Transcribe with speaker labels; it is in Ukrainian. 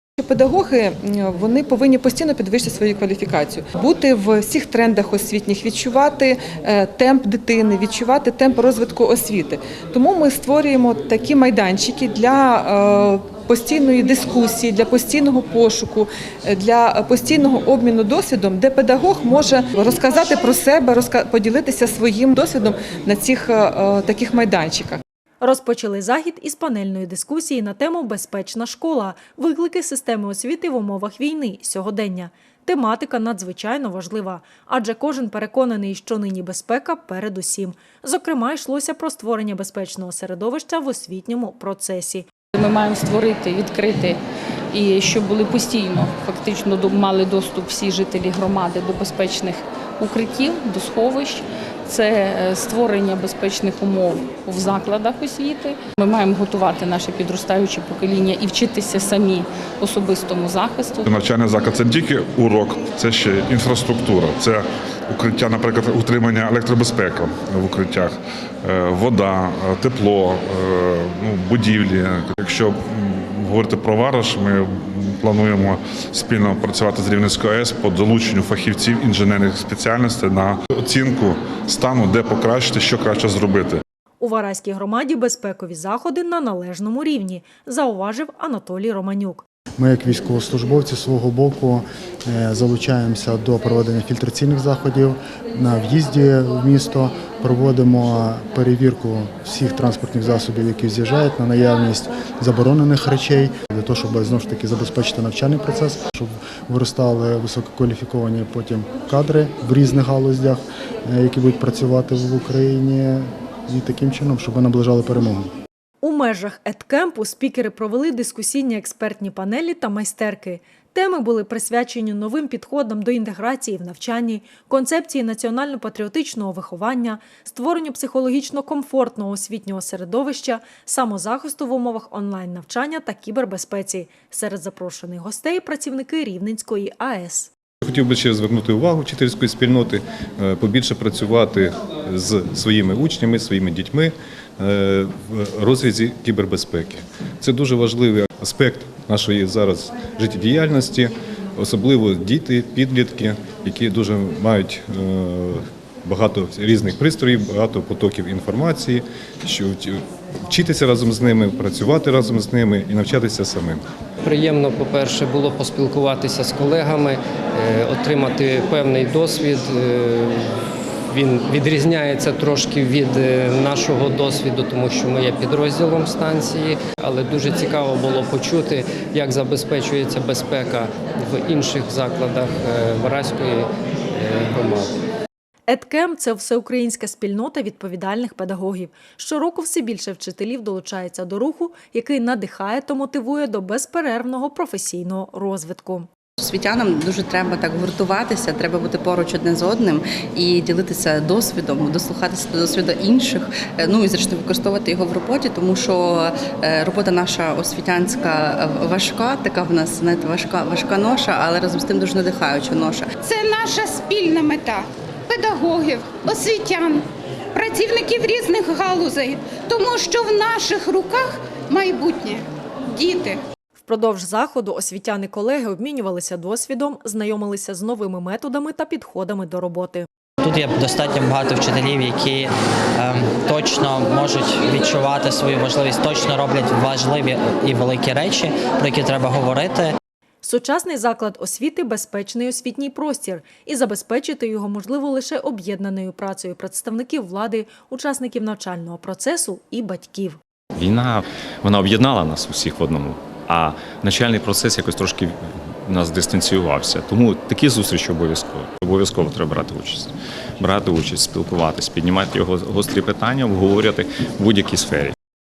Speaker 1: Педагоги вони повинні постійно підвищити свою кваліфікацію, бути в всіх трендах освітніх, відчувати е, темп дитини, відчувати темп розвитку освіти. Тому ми створюємо такі майданчики для е, постійної дискусії, для постійного пошуку, е, для постійного обміну досвідом, де педагог може розказати про себе, поділитися своїм досвідом на цих таких майданчиках.
Speaker 2: Розпочали захід із панельної дискусії на тему Безпечна школа. Виклики системи освіти в умовах війни сьогодення. Тематика надзвичайно важлива, адже кожен переконаний, що нині безпека передусім. Зокрема, йшлося про створення безпечного середовища в освітньому процесі.
Speaker 3: Ми маємо створити, відкрити і щоб були постійно, фактично мали доступ всі жителі громади до безпечних укриттів, до сховищ. Це е, створення безпечних умов в закладах освіти. Ми маємо готувати наше підростаюче покоління і вчитися самі особистому захисту.
Speaker 4: Навчальний заклад це не тільки урок, це ще інфраструктура, це укриття, наприклад, утримання електробезпеки в укриттях, е, вода, е, тепло, ну, будівлі. Якщо говорити про Вараш, ми плануємо спільно працювати з Рівненською АЕС по долученню фахівців інженерних спеціальностей на оцінку стану, де покращити, що краще зробити.
Speaker 2: У Вараській громаді безпекові заходи на належному рівні, зауважив Анатолій Романюк.
Speaker 5: Ми, як військовослужбовці, свого боку е, залучаємося до проведення фільтраційних заходів на в'їзді в місто. Проводимо перевірку всіх транспортних засобів, які з'їжджають на наявність заборонених речей, для того, щоб знову ж таки забезпечити навчальний процес, щоб виростали висококваліфіковані потім кадри в різних галузях, е, які будуть працювати в Україні, і таким чином, щоб наближали перемогу.
Speaker 2: У межах Едкемпу спікери провели дискусійні експертні панелі та майстерки. Теми були присвячені новим підходам до інтеграції в навчанні, концепції національно-патріотичного виховання, створенню психологічно комфортного освітнього середовища, самозахисту в умовах онлайн-навчання та кібербезпеці. Серед запрошених гостей працівники Рівненської АЕС.
Speaker 6: Хотів би ще звернути увагу вчительської спільноти, е, побільше працювати з своїми учнями, своїми дітьми е, в розвитку кібербезпеки. Це дуже важливий аспект нашої зараз життєдіяльності, особливо діти, підлітки, які дуже мають е, багато різних пристроїв, багато потоків інформації, що вчитися разом з ними, працювати разом з ними і навчатися самим.
Speaker 7: Приємно, по-перше, було поспілкуватися з колегами, е, отримати певний досвід. Він відрізняється трошки від е, нашого досвіду, тому що ми є підрозділом станції, але дуже цікаво було почути, як забезпечується безпека в інших закладах е, Вараської е, громади.
Speaker 2: Едкем – це всеукраїнська спільнота відповідальних педагогів. Щороку все більше вчителів долучається до руху, який надихає та мотивує до безперервного професійного розвитку.
Speaker 8: Освітянам дуже треба так гуртуватися, треба бути поруч одне з одним і ділитися досвідом, дослухатися до досвіду інших. е, Ну і зрештою використовувати його в роботі, тому що е, робота наша освітянська е, важка, така в нас знаєте, важка, важка ноша, але разом з тим дуже надихаюча ноша.
Speaker 9: Це наша спільна мета педагогів, освітян, працівників різних галузей, тому що в наших руках майбутнє діти.
Speaker 2: Впродовж заходу освітяни-колеги обмінювалися досвідом, знайомилися з новими методами та підходами до роботи.
Speaker 10: Тут є достатньо багато вчителів, які ем, точно можуть відчувати свою важливість, точно роблять важливі і великі речі, про які треба говорити.
Speaker 2: Сучасний заклад освіти безпечний освітній простір, і забезпечити його можливо лише об'єднаною працею представників влади, учасників навчального процесу і батьків.
Speaker 11: Війна вона об'єднала нас усіх в одному, а навчальний процес якось трошки нас дистанціювався. Тому такі зустрічі обов'язково. Обов'язково треба брати участь. Брати участь, спілкуватись, піднімати його гострі питання, обговорювати в будь-якій сфері.